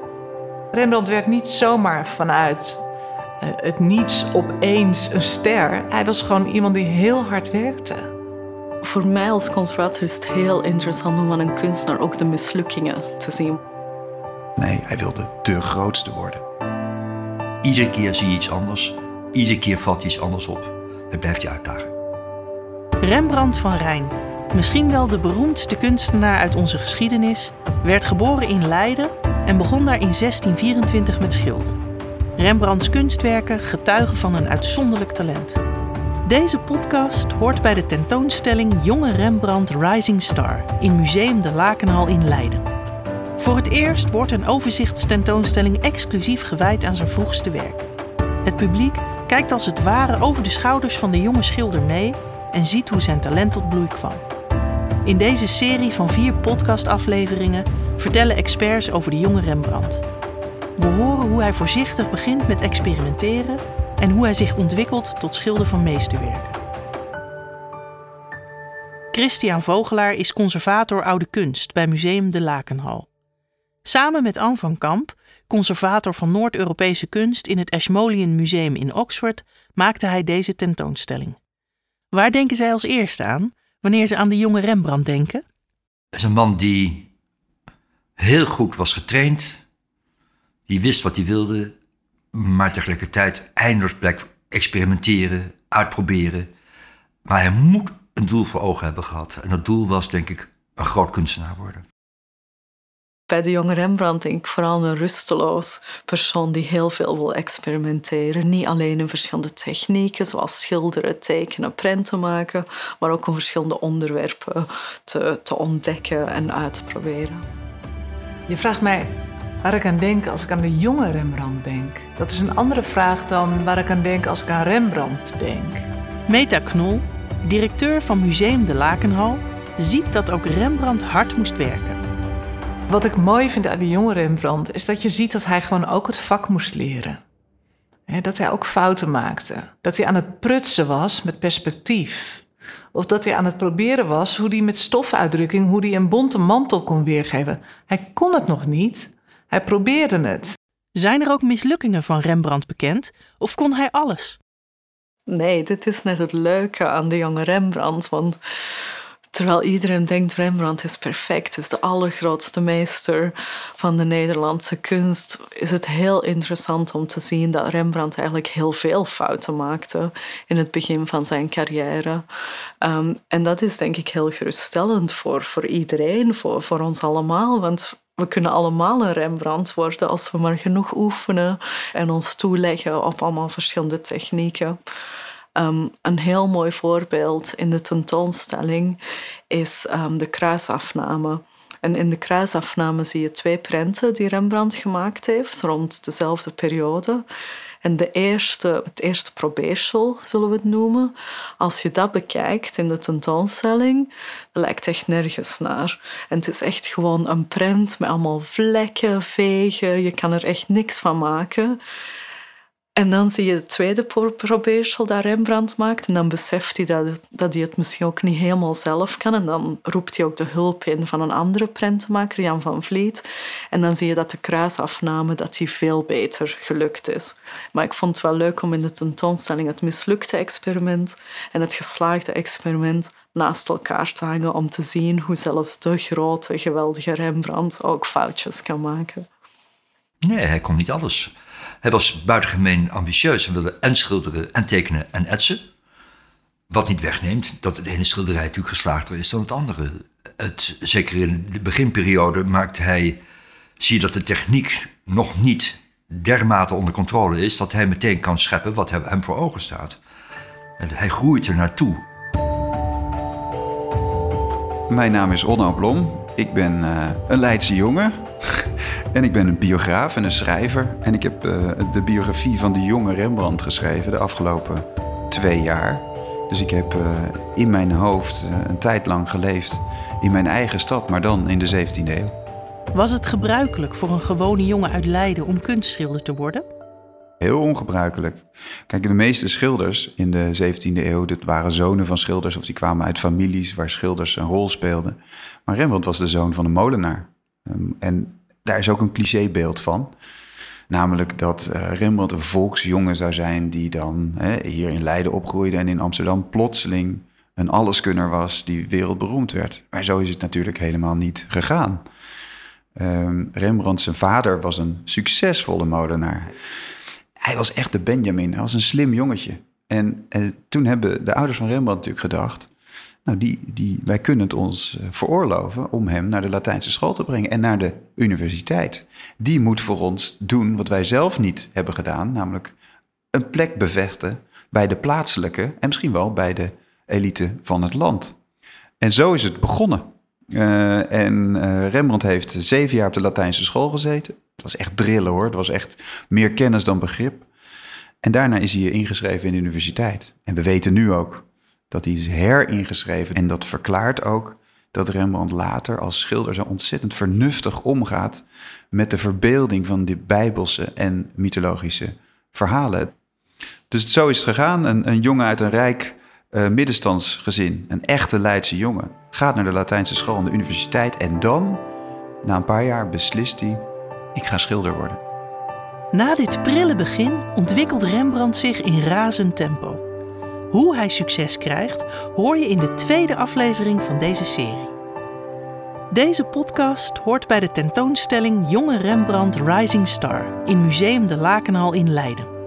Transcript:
Rembrandt werd niet zomaar vanuit eh, het niets opeens een ster. Hij was gewoon iemand die heel hard werkte. Voor mij als conservator is het heel interessant om van een kunstenaar ook de mislukkingen te zien. Nee, hij wilde de grootste worden. Iedere keer zie je iets anders. Iedere keer valt je iets anders op. Dat blijft je uitdagen. Rembrandt van Rijn, misschien wel de beroemdste kunstenaar uit onze geschiedenis, werd geboren in Leiden en begon daar in 1624 met schilderen. Rembrandts kunstwerken getuigen van een uitzonderlijk talent. Deze podcast hoort bij de tentoonstelling Jonge Rembrandt Rising Star in Museum de Lakenhal in Leiden. Voor het eerst wordt een overzichtstentoonstelling exclusief gewijd aan zijn vroegste werk. Het publiek kijkt als het ware over de schouders van de jonge schilder mee en ziet hoe zijn talent tot bloei kwam. In deze serie van vier podcastafleveringen vertellen experts over de jonge Rembrandt. We horen hoe hij voorzichtig begint met experimenteren en hoe hij zich ontwikkelt tot schilder van meesterwerken. Christian Vogelaar is conservator oude kunst bij Museum de Lakenhal. Samen met Anne van Kamp, conservator van Noord-Europese kunst in het Ashmolean Museum in Oxford, maakte hij deze tentoonstelling. Waar denken zij als eerste aan wanneer ze aan de jonge Rembrandt denken? Dat is een man die heel goed was getraind, die wist wat hij wilde, maar tegelijkertijd eindeloos blijkt experimenteren, uitproberen. Maar hij moet een doel voor ogen hebben gehad. En dat doel was, denk ik, een groot kunstenaar worden. Bij de jonge Rembrandt denk ik vooral een rusteloos persoon die heel veel wil experimenteren. Niet alleen in verschillende technieken, zoals schilderen, tekenen, prenten maken, maar ook om verschillende onderwerpen te, te ontdekken en uit te proberen. Je vraagt mij waar ik aan denk als ik aan de jonge Rembrandt denk. Dat is een andere vraag dan waar ik aan denk als ik aan Rembrandt denk. Meta Knol, directeur van Museum de Lakenhal, ziet dat ook Rembrandt hard moest werken. Wat ik mooi vind aan de jonge Rembrandt is dat je ziet dat hij gewoon ook het vak moest leren. dat hij ook fouten maakte. Dat hij aan het prutsen was met perspectief. Of dat hij aan het proberen was hoe hij met stofuitdrukking, hoe hij een bonte mantel kon weergeven. Hij kon het nog niet. Hij probeerde het. Zijn er ook mislukkingen van Rembrandt bekend? Of kon hij alles? Nee, dit is net het leuke aan de jonge Rembrandt. Want terwijl iedereen denkt Rembrandt is perfect, is de allergrootste meester van de Nederlandse kunst, is het heel interessant om te zien dat Rembrandt eigenlijk heel veel fouten maakte in het begin van zijn carrière. Um, en dat is denk ik heel geruststellend voor, voor iedereen, voor, voor ons allemaal. Want we kunnen allemaal een Rembrandt worden als we maar genoeg oefenen en ons toeleggen op allemaal verschillende technieken. Um, een heel mooi voorbeeld in de tentoonstelling is um, de kruisafname. En in de kruisafname zie je twee prenten die Rembrandt gemaakt heeft rond dezelfde periode. En de eerste, het eerste probeersel, zullen we het noemen, als je dat bekijkt in de tentoonstelling, lijkt echt nergens naar. En het is echt gewoon een prent met allemaal vlekken, vegen. Je kan er echt niks van maken. En dan zie je het tweede probeersel dat Rembrandt maakt. En dan beseft hij dat, dat hij het misschien ook niet helemaal zelf kan. En dan roept hij ook de hulp in van een andere prentenmaker, Jan van Vliet. En dan zie je dat de kruisafname dat die veel beter gelukt is. Maar ik vond het wel leuk om in de tentoonstelling het mislukte experiment en het geslaagde experiment naast elkaar te hangen om te zien hoe zelfs de grote, geweldige Rembrandt ook foutjes kan maken. Nee, hij kon niet alles. Hij was buitengemeen ambitieus en wilde en schilderen en tekenen en etsen. Wat niet wegneemt dat de ene schilderij natuurlijk geslaagder is dan het andere. Het, zeker in de beginperiode maakte hij, zie je dat de techniek nog niet dermate onder controle is dat hij meteen kan scheppen wat hem voor ogen staat. En hij groeit er naartoe. Mijn naam is Onno Blom. Ik ben uh, een Leidse jongen. En ik ben een biograaf en een schrijver. En ik heb uh, de biografie van de jonge Rembrandt geschreven de afgelopen twee jaar. Dus ik heb uh, in mijn hoofd uh, een tijd lang geleefd in mijn eigen stad, maar dan in de 17e eeuw. Was het gebruikelijk voor een gewone jongen uit Leiden om kunstschilder te worden? Heel ongebruikelijk. Kijk, de meeste schilders in de 17e eeuw, dit waren zonen van schilders of die kwamen uit families waar schilders een rol speelden. Maar Rembrandt was de zoon van een molenaar. Um, en Daar is ook een clichébeeld van. Namelijk dat uh, Rembrandt een volksjongen zou zijn die dan hè, hier in Leiden opgroeide en in Amsterdam plotseling een alleskunner was die wereldberoemd werd. Maar zo is het natuurlijk helemaal niet gegaan. Um, Rembrandt, zijn vader, was een succesvolle modenaar. Hij was echt de Benjamin, hij was een slim jongetje. En, en eh, toen hebben de ouders van Rembrandt natuurlijk gedacht... Nou, die, die, wij kunnen het ons eh, veroorloven om hem naar de Latijnse school te brengen en naar de universiteit. Die moet voor ons doen wat wij zelf niet hebben gedaan, namelijk een plek bevechten bij de plaatselijke en misschien wel bij de elite van het land. En zo is het begonnen. Uh, en uh, Rembrandt heeft zeven jaar op de Latijnse school gezeten. Het was echt drillen hoor. Het was echt meer kennis dan begrip. En daarna is hij ingeschreven in de universiteit. En we weten nu ook dat hij is heringeschreven. En dat verklaart ook dat Rembrandt later als schilder zo ontzettend vernuftig omgaat met de verbeelding van de bijbelse en mythologische verhalen. Dus zo is het gegaan. Een, jongen uit een rijk uh, middenstandsgezin, een echte Leidse jongen, gaat naar de Latijnse school en de universiteit en dan, na een paar jaar, beslist hij: ik ga schilder worden. Na dit prille begin ontwikkelt Rembrandt zich in razend tempo. Hoe hij succes krijgt, hoor je in de tweede aflevering van deze serie. Deze podcast hoort bij de tentoonstelling Jonge Rembrandt Rising Star in Museum de Lakenhal in Leiden.